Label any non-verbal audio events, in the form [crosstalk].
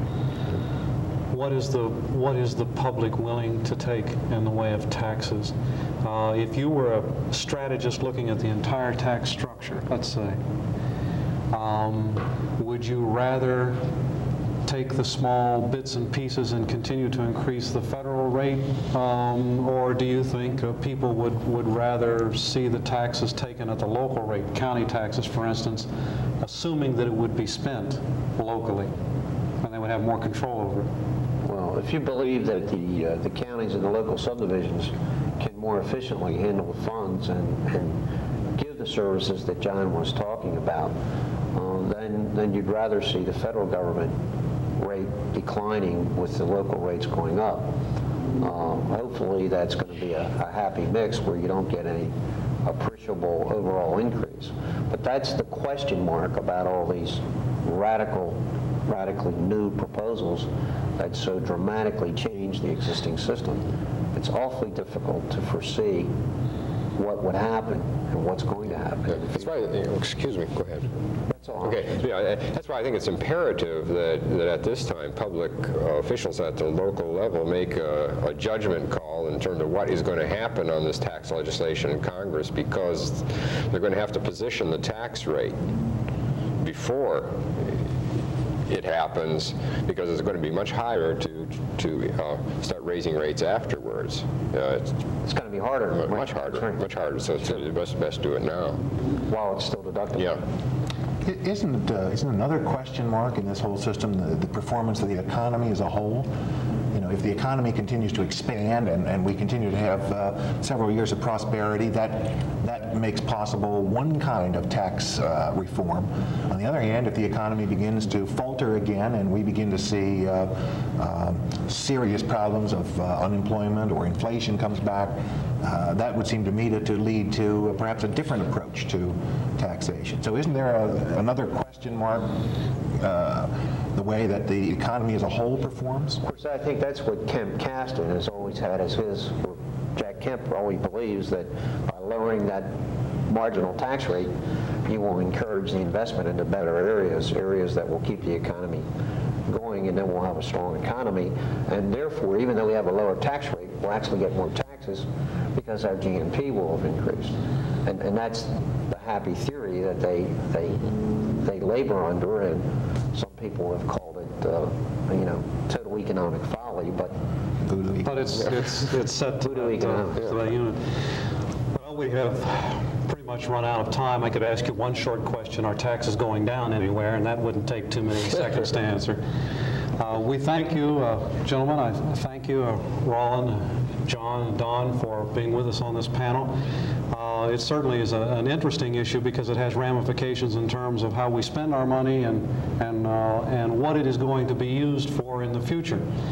what is the, what is the public willing to take in the way of taxes? Uh, If you were a strategist looking at the entire tax structure, let's say, um, would you rather take the small bits and pieces and continue to increase the federal rate? Um, Or do you think uh, people would, would rather see the taxes taken at the local rate, county taxes, for instance, assuming that it would be spent locally, and they would have more control over it? Well, if you believe that the, uh, the counties and the local subdivisions can more efficiently handle the funds and, and give the services that John was talking about, uh, then, then you'd rather see the federal government rate declining with the local rates going up. Um, Hopefully, that's going to be a, a happy mix where you don't get any appreciable overall increase. But that's the question mark about all these radical, radically new proposals that so dramatically change the existing system. It's awfully difficult to foresee what would happen and what's going to happen. the That's why, excuse me, go ahead. That's all. Okay, yeah, uh, that's why I think it's imperative that, that at this time, public uh, officials at the local level make a, a judgment call in terms of what is going to happen on this tax legislation in Congress, because they're going to have to position the tax rate before it happens, because it's going to be much higher to, to uh, start raising rates afterwards. Uh, It's It's going to be harder. to much bring- harder, much harder, so it's it's best, best do it now. While it's still deductible. Yeah. I- Isn't, uh, isn't another question mark in this whole system the, the performance of the economy as a whole? If the economy continues to expand and, and we continue to have uh, several years of prosperity, that, that makes possible one kind of tax uh, reform. On the other hand, if the economy begins to falter again and we begin to see uh, um, serious problems of uh, unemployment or inflation comes back, uh, that would seem to me to, to lead to uh, perhaps a different approach to taxation. So isn't there a, another question mark, uh, the way that the economy as a whole performs? Of course, I think that's what Kemp Kasten has always had as his, Jack Kemp always believes that by lowering that marginal tax rate, you will encourage the investment into better areas, areas that will keep the economy going, and then we'll have a strong economy. And therefore, even though we have a lower tax rate, we'll actually get more taxes because our GNP will have increased. And, and that's the happy theory that they, they, they labor under, and some people have called it, uh, you know, total economic folly, but But it's, it's, it's set to Voodoo that, uh, economics. to that unit. Well, we have pretty much run out of time. I could ask you one short question. Are taxes going down anywhere? And that wouldn't take too many [laughs] seconds to answer. Uh, We thank you, uh, gentlemen. I thank you, uh, Roland, John, and Don, for being with us on this panel. Uh, It certainly is a- an interesting issue because it has ramifications in terms of how we spend our money and, and, uh, and what it is going to be used for in the future.